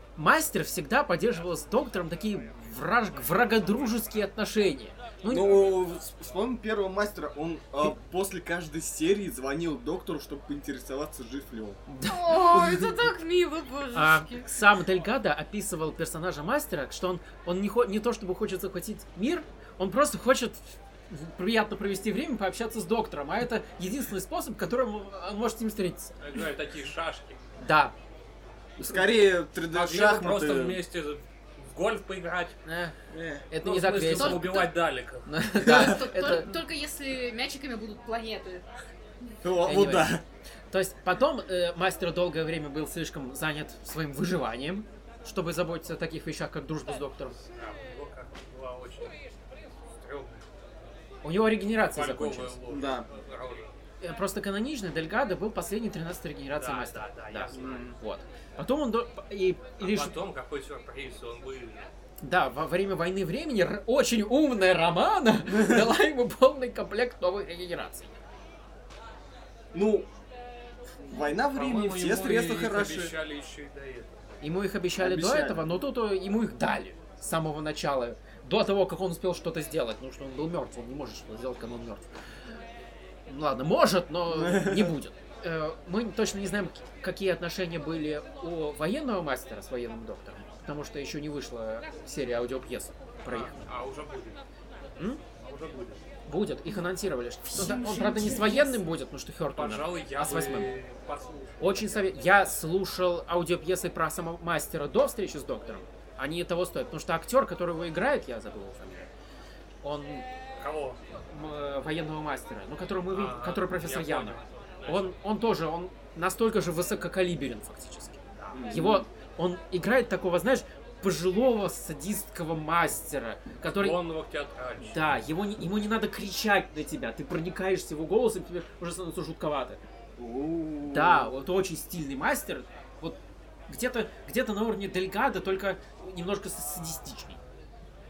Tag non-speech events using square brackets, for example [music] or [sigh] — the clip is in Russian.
Мастер всегда поддерживал с доктором такие враж- врагодружеские отношения. Ну, Ну, вс- вспомним первого мастера, он э, после каждой серии звонил доктору, чтобы поинтересоваться, жив ли он. О, это так мило, божечки. А сам Дельгадо описывал персонажа мастера, что он, он не, хо- не то чтобы хочет захватить мир, он просто хочет в- приятно провести время, пообщаться с доктором, а это единственный способ, которым он может с ним встретиться. Я говорю, такие шашки. Да. Скорее, Могли бы А просто 3D-шахматы. вместе в гольф поиграть. Э, Э, Это Ну, не в так смысле, весело. убивать Даликов. [laughs] [laughs] Да, Т- тол- это- Только если мячиками будут планеты. о, Anyway. Вот да. То есть потом э, мастер долгое время был слишком занят своим выживанием, чтобы заботиться о таких вещах, как дружба с доктором. Да, у него как бы была очень стрёмная, У него регенерация фольговая закончилась. ложь. Да. Рожа. Э, Просто каноничный Дельгадо был последней 13 регенерацией Да, мастера. да, да, я знаю. М. Вот. Потом он до- и, и А лишь потом какой сюрприз он выиграл. да, во время войны времени р- очень умная Романа дала ему полный комплект новой регенерации. Ну, А война времени, По-моему, все ему средства и хороши. обещали еще и до этого. Ему их обещали, Обещали. до этого, но тут э, ему их дали с самого начала. До того, как он успел что-то сделать, потому что он был мертв, он не может что-то сделать, когда он мертв. Ну ладно, может, но не будет. Э, Мы точно не знаем, к- какие отношения были у военного мастера с военным доктором, потому что еще не вышла серия аудиопьес про их. А, а уже будет. М? А уже будет. Будет, их анонсировали. Что Ну да, он, Слушай, правда, не с интересно. военным будет, ну что Хёрт умер. Пожалуй, я А с восьмым? бы послушал. Очень совет. Я слушал аудиопьесы про самого мастера до встречи с доктором. Они того стоят, потому что актер, который его играет, я забыл его фамилию, он Кого? м, э, военного мастера, ну который мы видим, А, который профессор я Яна. понял. Он, он тоже, он настолько же высококалиберен фактически. Да. Его, он играет такого, знаешь, пожилого садистского мастера, который Конного театральщика. да, его не- ему не надо кричать на тебя, ты проникаешься в его голос, и тебе уже становится жутковато. О. Да, вот очень стильный мастер. Вот где-то где на уровне Дельгада, только немножко с- садистичней.